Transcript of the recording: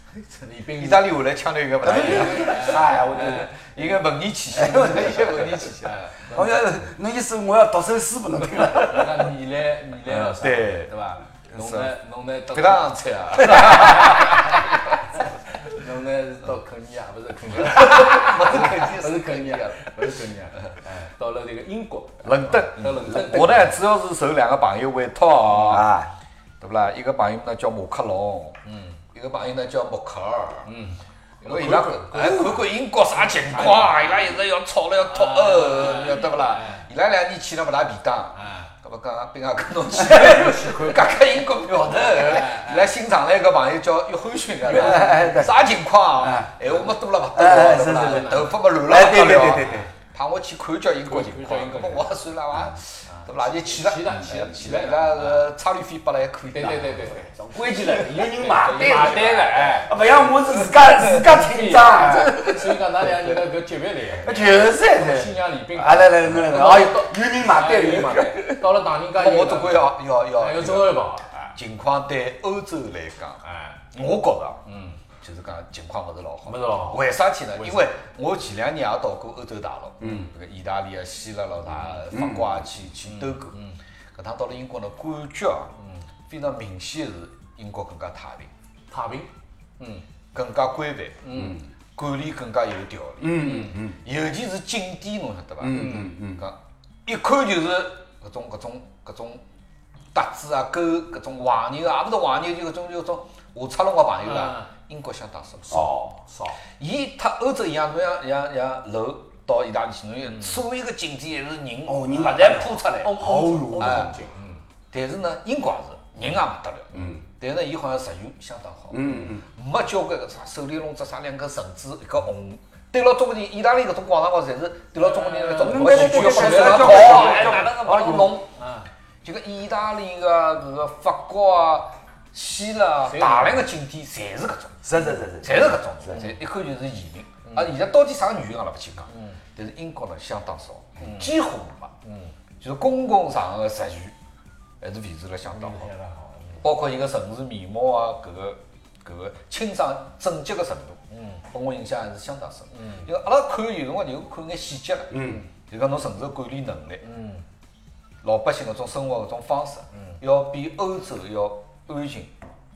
李斌意大利后来腔调应该勿大一样，哎，我就。应该文艺气息，一些文艺气息。哎好像哎侬意思我要读首诗拨侬听了。那米兰米兰老师，对对伐？侬是呢侬呢到别当菜啊！侬呢是到肯尼亚，勿是肯尼亚，勿是肯尼亚，勿是肯尼亚，哎，到了这个英国，嗯伦敦，到伦敦，我呢主要是受两个朋友委托啊，啊，对不啦？一个朋友呢叫马克龙，嗯，一个朋友呢叫默克尔，嗯。因为伊拉哎看看英国啥情况啊，伊拉一直要吵了要脱欧，晓得不啦？伊拉两年去了勿大便当，搿么讲兵也跟侬去，搿个英国苗头，伊拉新上来一个朋友叫约翰逊啊，啥情况啊？闲话么多了勿得了，对不啦？头发么乱了勿得了，怕我去看叫英国情况，搿么我也算了伐，对不啦？就去了，去了，伊拉个差旅费拨了还可以，对对对对对， 关键了，有人买单买单了，哎，勿像我是自家自家听账，所以讲，㑚两人呢搿级别来，就是新的。娘礼宾，啊来来来来来，哦有人买单有人买单。单，到了唐人街我总归要要还哎有要中国人跑，情况对欧洲来讲。哎，我觉着，嗯，就是讲情况勿是老好，勿是老好为啥体呢？因为我前两年也到过欧洲大陆，嗯，这个意大利啊、希腊咯、啥法国啊去去兜过，嗯，搿趟到了英国呢，感觉啊，嗯，非常明显是英国更加太平，太平，更加规范，嗯，管理更加有条理，嗯嗯嗯，尤其是景点，侬晓得伐？嗯嗯嗯，讲一看就是搿种搿种搿种搭子啊、狗搿种黄牛啊，也勿是黄牛，就搿种就搿种下叉龙个朋友嗯啦，英国相当少。哦少少，伊他欧洲一样，侬像像像楼到意大利去，侬像所有个景点侪是人，哦人勿断铺出来。好哦哎，嗯，但是呢，英国也是人也勿得了。嗯。但是呢，伊好像食欲相当好。嗯嗯。没交关搿啥手里弄只啥两根绳子，一个红。对牢中国人，意大利搿种广场高头侪是对牢中国人来种，嗯没几句要对对拍手对对搞，对哎，对哪能个帮侬弄？就搿意大利个搿个法国啊、希腊啊侪，有大量个景点侪是搿种。是是是是。侪是搿种，侪一看就是移民。啊，现在到底啥原因阿拉勿去讲，但是英国呢相当少，几乎没，就是公共场合食欲还是维持了相当好，包括伊个城市面貌啊，搿个搿个清爽整洁个程度，拨我印象还是相当深。因为阿拉看有辰光就看眼细节了，就讲侬城市个管理能力，老百姓搿种生活搿种方式，要比欧洲要安静、